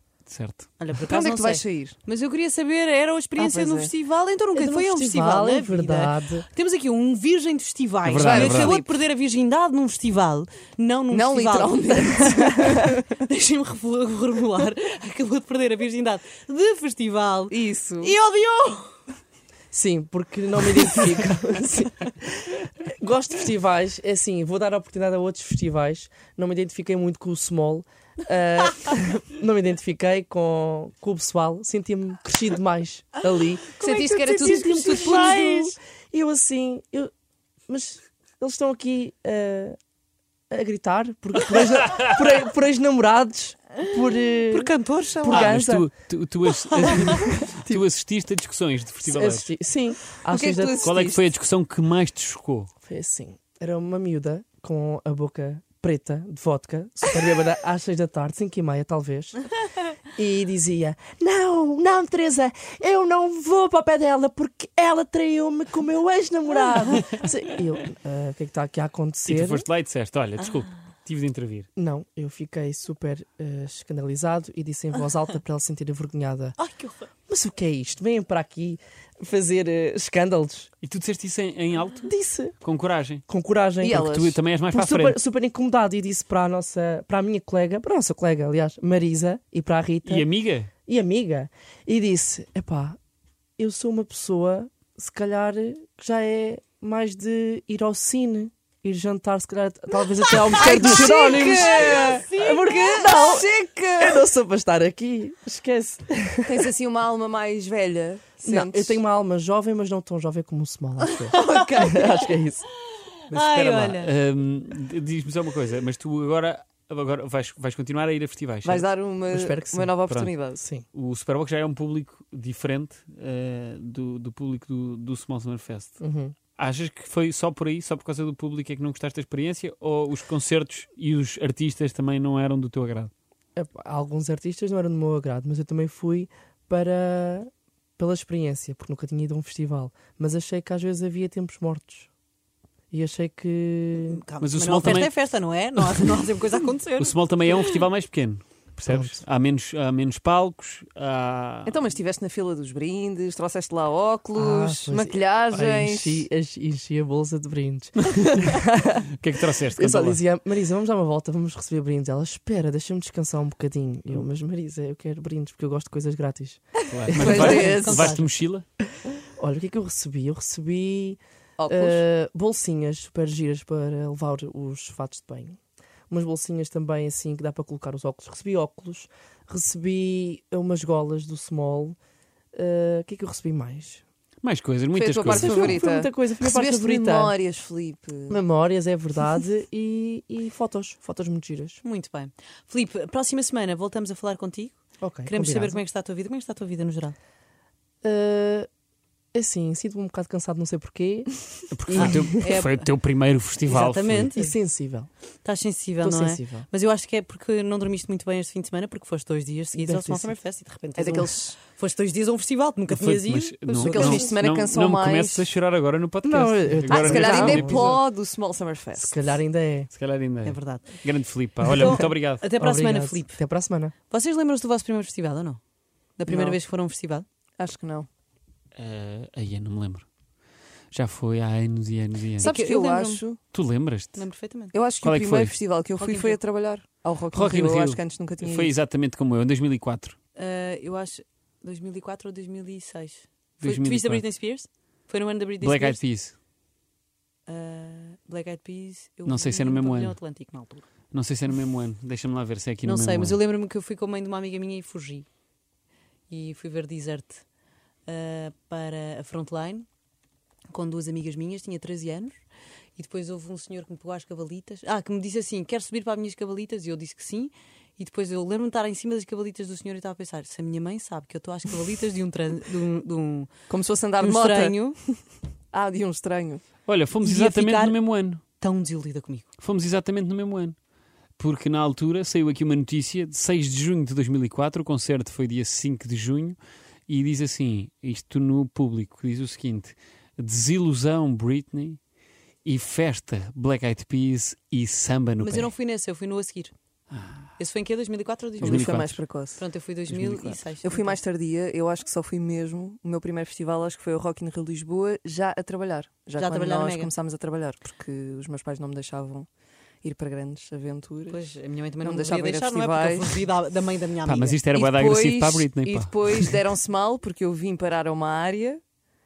certo. Olha, por acaso Para onde é que não tu sei. vais sair? Mas eu queria saber, era a experiência Ah, pois no é. festival, então nunca Eu foi a um festival, é na vida. verdade. Temos aqui um virgem de festivais. É verdade, que é verdade. Acabou de perder a virgindade num festival. Não num Não então. festival. literalmente. Deixem-me refu- reformular. Acabou de perder a virgindade de festival. Isso. E odiou! Sim, porque não me identifico. Sim. Gosto de festivais, é assim, vou dar a oportunidade a outros festivais. Não me identifiquei muito com o Small. Ah, não me identifiquei com, com o pessoal. Senti-me crescido mais ali. Sentiste que era tudo Senti-me tudo tudo mais. E eu assim, eu, mas eles estão aqui ah, a gritar por, por ex- por ex- por ex-namorados, por, eh, Por cantores, sei Por Ah, Tipo, lá. cá. Ah, mas Ganza. É, tu, tu, tu as- tu assististe a discussões de festivais. assisti- Sim, às O que é seis que tu da- Qual é que foi a discussão que mais te chocou? Foi assim. Era uma miúda com a boca preta de vodka, super bêbada, às seis da tarde, cinco e meia talvez, e dizia: Não, não, Teresa, eu não vou para o pé dela porque ela traiu-me com o meu ex-namorado. Sim, e eu, "Ah, o que é que está aqui a E tu acontecer? foste lá e disseste: Ah. Olha, desculpe, tive de intervir. Não, eu fiquei super eh, escandalizado e disse em voz alta para ela se sentir envergonhada: Ai, que horror. Mas o que é isto? Vêm para aqui fazer eh, escândalos? E tu disseste isso em, em alto, Disse, com coragem. com coragem. E ela? Porque Elas. tu também és mais Fui para a frente. super, super incomodado e disse para a nossa, para a minha colega, para a nossa colega, aliás, Marisa e para a Rita E e, amiga? amiga, e disse: Epá, eu sou uma pessoa, se calhar, que já é mais de ir ao cine, ir jantar, se calhar, talvez até ao mosteiro dos Jerónimos. É Porque não, eu Checa! não sou para estar aqui, esquece. Tens assim uma alma mais velha. Não, Sentes? eu tenho uma alma jovem, mas não tão jovem como o Small, acho que é. Ok. acho que é isso. Mas Ai, espera lá. olha. hum, d- Diz-me só uma coisa, mas tu agora, agora vais, vais continuar a ir a festivais. Vais certo? dar uma, Eu espero que sim. uma nova Pronto. oportunidade. Sim. O Super Bowl já é um público diferente eh, do, do público do, do Small Summer Fest. Uhum. Achas que foi só por aí, só por causa do público é que não gostaste da experiência? Ou os concertos e os artistas também não eram do teu agrado? Epá, alguns artistas não eram do meu agrado, mas eu também fui para pela experiência, porque nunca tinha ido a um festival. Mas achei que às vezes havia tempos mortos. E achei que. Calma, Mas o não, small festa também- é festa, não é? Não há, não há sempre coisa a acontecer. O Small também é um festival mais pequeno, percebes? Pronto. Há menos, há menos palcos, há... Então, mas estiveste na fila dos brindes, trouxeste lá Ah, óculos, pois é. Ai, maquilhagens. enchi, enchi- enchi a bolsa de brindes. o que é que trouxeste? Eu só Conta lá. dizia, Marisa, vamos dar uma volta, vamos receber brindes. Ela, espera, deixa-me descansar um bocadinho. Eu, Hum. mas Marisa, eu quero brindes porque eu gosto de coisas grátis. Claro. Mas Pois levaste- é, esse. levaste mochila? Olha, o que é que eu recebi? Eu recebi Óculos. Uh, bolsinhas super giras para levar os fatos de banho. Umas bolsinhas também assim que dá para colocar os óculos. Recebi óculos, recebi umas golas do Small. Uh, O que é que eu recebi mais? Mais coisas, a muitas tua coisas. parte Foi- favorita. Foi muita coisa, foi a minha parte Recebeste favorita. memórias, Felipe. Memórias, é verdade, e, e fotos, fotos muito giras. Muito bem. Filipe, próxima semana voltamos a falar contigo. Ok, Queremos saber é combinado. como é que está a tua vida. Como é que está a tua vida no geral? Ah, assim, sinto-me um bocado cansado, não sei porquê, Porque foi, o teu, É- foi o teu primeiro festival. Exatamente. e sensível. Estás sensível, Estou não é? sensível. Mas eu acho que é porque não dormiste muito bem este fim de semana, porque foste dois dias seguidos Deve ao Small ter Summer Fest e de repente. É tens um- daqueles. Foste dois dias a um festival que nunca Foi, tinhas ido. mas não, Aqueles não, fins de semana não, cansam não me mais. comeces a chorar agora no podcast. Não, eu- eu- Agora Ah, se Agora no calhar não. ainda é um episódio. pó do Small Summer Fest. Se calhar ainda é. Se calhar ainda é. É verdade. Grande Filipe. pá. Olha, Então- muito obrigado. Até para a semana, Obrigado. Filipe. Até para a semana. Vocês lembram-se do vosso primeiro festival ou não? Da primeira Não. vez que foram a um festival? Acho que não. Eh, aí eu não me lembro. Já foi há anos e anos e anos. Sabes que que, eu eu, lembro-me. acho? Tu lembras-te? Lembro perfeitamente. Eu acho que Qual o é que primeiro foi? festival que eu Rock fui in foi Rio. a trabalhar ao Rock, Rock in in Rio. Eu Rio. acho que antes nunca tinha Foi ido. exatamente como eu, em 2004. Ah, eu acho 2004 ou 2006. Foi 2004. Twist da Britney Spears? Foi no ano da Britney Black Eyed Spears? Peas. Ah, Black Eyed Peas. eu Não sei vi se é no mesmo pavilhão ano. Atlântico na altura. Não sei se é no mesmo ano. Deixa-me lá ver se é aqui não no mesmo sei, mas eu ano. lembro-me que eu fui com a mãe de uma amiga minha e fugi. E fui ver Desert ah, para a Frontline com duas amigas minhas, tinha 13 anos. E depois houve um senhor que me pegou às cabalitas. Ah, que me disse assim: quer subir para as minhas cabalitas? E eu disse que sim. E depois eu lembro-me de estar em cima das cabalitas do senhor e estava a pensar: se a minha mãe sabe que eu estou às cabalitas de um, tran- de um, de um, Como se fosse de andar um de moto. estranho, Ah, de um estranho. Olha, fomos Ia exatamente ficar- no mesmo ano. tão desiludida comigo. Fomos exatamente no mesmo ano. Porque na altura saiu aqui uma notícia de 6 de junho de 2004, o concerto foi dia 5 de junho, e diz assim: isto no público, diz o seguinte: desilusão Britney e festa Black Eyed Peas e samba no Mas pé. Ah. eu não fui nesse, eu fui no a seguir. Esse foi em que? 2004 ou O Luís foi 2005? mais precoce. Pronto, eu fui em 2006. 2004. Eu então. fui mais tardia, eu acho que só fui mesmo. O meu primeiro festival acho que foi o Rock in Rio Lisboa, já a trabalhar. Já, Já a quando trabalhar na nós Mega. começámos a trabalhar, porque os meus pais não me deixavam ir para grandes aventuras. Pois, a minha mãe também Não não, me me deixava deixava ir deixar, a não é? Porque eu festivais. fui da, da mãe da minha Pá, amiga. mas isto era bué de depois- agressivo para a Britney. E Pá. depois deram-se mal porque eu vim parar a uma área